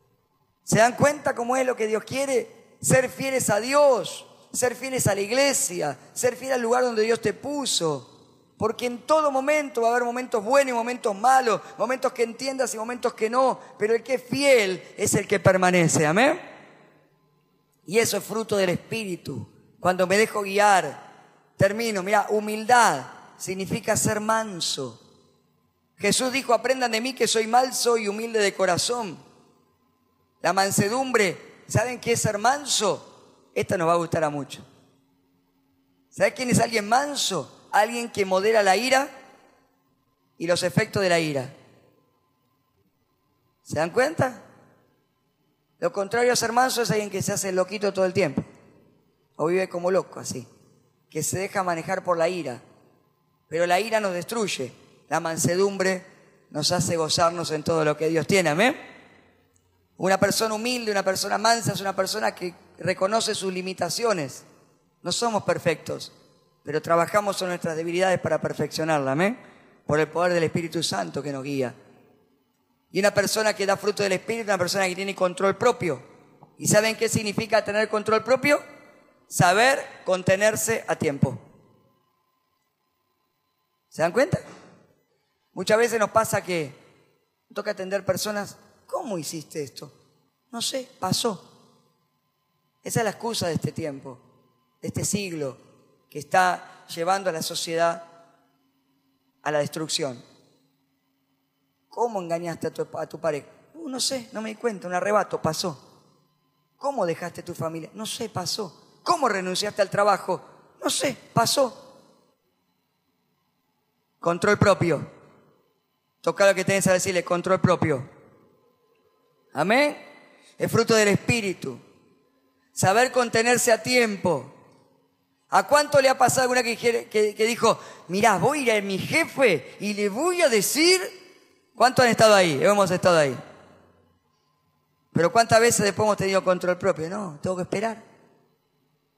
¿Se dan cuenta cómo es lo que Dios quiere? Ser fieles a Dios, ser fieles a la iglesia, ser fiel al lugar donde Dios te puso. Porque en todo momento va a haber momentos buenos y momentos malos, momentos que entiendas y momentos que no, pero el que es fiel es el que permanece, amén. Y eso es fruto del Espíritu. Cuando me dejo guiar, termino, mira, humildad significa ser manso. Jesús dijo, aprendan de mí que soy manso y humilde de corazón. La mansedumbre, ¿saben qué es ser manso? Esta nos va a gustar a muchos. ¿Saben quién es alguien manso? alguien que modera la ira y los efectos de la ira. ¿Se dan cuenta? Lo contrario a ser manso es alguien que se hace loquito todo el tiempo. O vive como loco, así. Que se deja manejar por la ira. Pero la ira nos destruye. La mansedumbre nos hace gozarnos en todo lo que Dios tiene. Amén. Una persona humilde, una persona mansa es una persona que reconoce sus limitaciones. No somos perfectos pero trabajamos en nuestras debilidades para perfeccionarla, amén, por el poder del Espíritu Santo que nos guía. Y una persona que da fruto del Espíritu, una persona que tiene control propio. ¿Y saben qué significa tener control propio? Saber contenerse a tiempo. ¿Se dan cuenta? Muchas veces nos pasa que toca atender personas, ¿cómo hiciste esto? No sé, pasó. Esa es la excusa de este tiempo, de este siglo, que está llevando a la sociedad a la destrucción. ¿Cómo engañaste a tu, a tu pareja? Uh, no sé, no me di cuenta, un arrebato, pasó. ¿Cómo dejaste tu familia? No sé, pasó. ¿Cómo renunciaste al trabajo? No sé, pasó. Control propio. Toca lo que tenés a decirle, control propio. Amén. Es fruto del Espíritu. Saber contenerse a tiempo. ¿A cuánto le ha pasado alguna que, que, dijo, mirá, voy a ir a mi jefe y le voy a decir, ¿cuántos han estado ahí? Hemos estado ahí. Pero ¿cuántas veces después hemos tenido control propio? No, tengo que esperar.